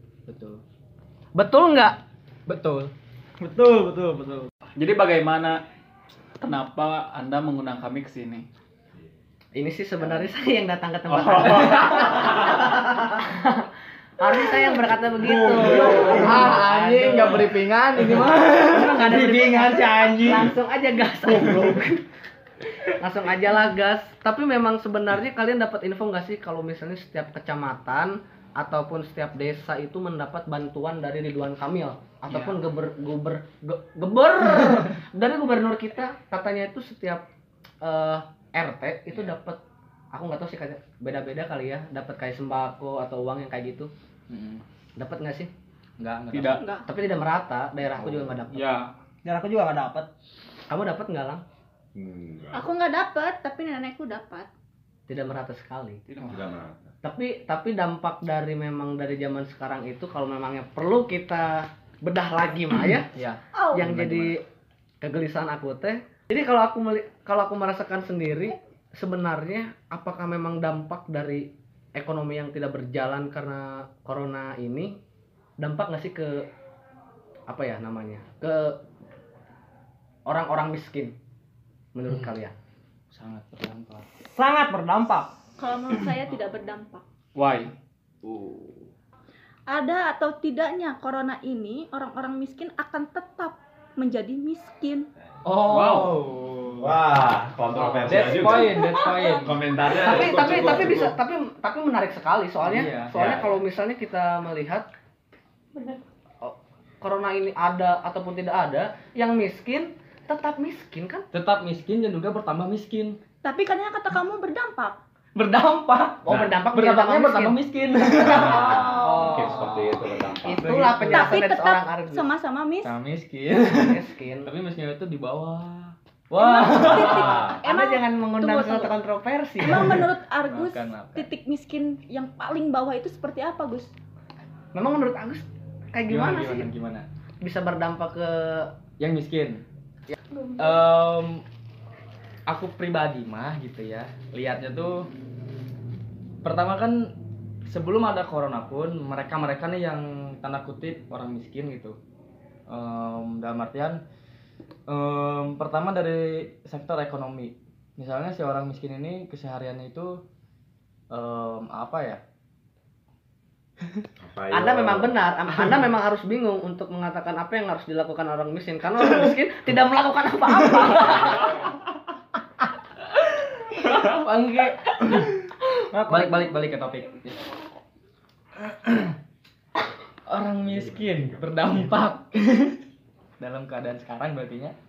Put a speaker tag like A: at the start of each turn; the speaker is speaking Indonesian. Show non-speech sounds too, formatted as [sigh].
A: Betul.
B: Betul nggak?
A: Betul.
C: betul, betul, betul.
D: Jadi bagaimana kenapa Anda mengundang kami ke sini?
B: Ini sih sebenarnya saya yang datang ke
D: Oh,
B: tempat Anda. Harusnya saya yang berkata begitu.
A: Ah, anjing nggak
B: beri
A: briefing-an ini mah.
B: Enggak ada
C: Bimbingan si anjing.
B: Langsung aja gas. [laughs] Langsung aja lah gas. Tapi memang sebenarnya kalian dapat info nggak sih kalau misalnya setiap kecamatan ataupun setiap desa itu mendapat bantuan dari Ridwan Kamil ataupun geber guber ge- geber dari gubernur kita katanya itu setiap eh, RT itu dapat aku nggak tahu sih kayak beda-beda kali ya dapat kayak sembako atau uang yang kayak gitu
A: Mm-mm.
B: dapat nggak sih
A: Enggak, enggak.
D: Tidak.
E: Enggak.
B: tapi tidak merata daerahku juga nggak dapat
D: Ya.
C: Dan aku juga nggak dapet.
B: kamu dapat nggak lang
F: Enggak.
E: Aku nggak dapat, tapi nenekku dapat.
B: tidak merata sekali
D: Tidak.
F: Tidak merata.
B: tapi tapi dampak dari memang dari zaman sekarang itu kalau memangnya perlu kita bedah lagi mah ya
A: Iya.
E: Oh.
B: yang jadi kegelisahan aku teh jadi kalau aku meli- kalau aku merasakan sendiri sebenarnya apakah memang dampak dari ekonomi yang tidak berjalan karena corona ini dampak nggak sih ke apa ya namanya ke orang-orang miskin menurut
A: Hmm.
B: kalian
A: Sangat berdampak.
C: Sangat berdampak.
E: Kalau menurut saya tidak berdampak.
D: Why?
F: Uh.
E: Ada atau tidaknya corona ini orang-orang miskin akan tetap menjadi miskin.
A: Oh.
D: Wow.
F: Wah, kontroversial
A: That's
F: juga.
A: point, that's point.
F: Komentarnya
B: tapi
F: cukup,
B: tapi
F: cukup,
B: tapi
F: cukup.
B: bisa tapi tapi menarik sekali soalnya
A: Iya,
B: soalnya
F: iya.
B: kalau misalnya kita melihat oh, corona ini ada ataupun tidak ada yang miskin tetap miskin kan
A: Tetap miskin dan juga bertambah miskin.
E: Tapi katanya kata kamu berdampak.
A: Berdampak.
B: oh
F: Nah,
B: berdampak
A: Berdampaknya
B: berdampak
A: bertambah
B: miskin
A: miskin.
F: Oke, seperti itu berdampak.
B: itulah penjelasan
E: Tapi
B: dari seorang
E: tetap
B: Ardi
E: sama-sama mis.
A: Sama miskin.
B: miskin
A: Tapi miskin itu di bawah.
E: Emang titik-
F: Ah,
B: anda
E: Emang
B: jangan mengundang
E: tunggu,
B: suatu
E: tunggu.
B: kontroversi
E: Emang menurut Argus
A: Makan, makan.
E: titik miskin yang paling bawah itu seperti apa Gus?
B: memang menurut Agus kayak gimana, sih
A: Gimana? gimana?
B: bisa berdampak ke
A: Yang miskin. Em, aku pribadi mah gitu ya. Lihatnya tuh pertama kan sebelum ada corona pun mereka mereka nih yang tanda kutip orang miskin gitu Em, dalam artian Em, pertama dari sektor ekonomi. Misalnya si orang miskin ini kesehariannya itu em, apa ya?
B: Anda memang
F: Iya.
B: benar, Am- Anda memang harus bingung untuk mengatakan apa yang harus dilakukan orang miskin karena orang miskin tidak melakukan apa-apa.
A: Bangke. Ah, balik balik balik ke topik. orang miskin berdampak dalam keadaan sekarang ya. berartinya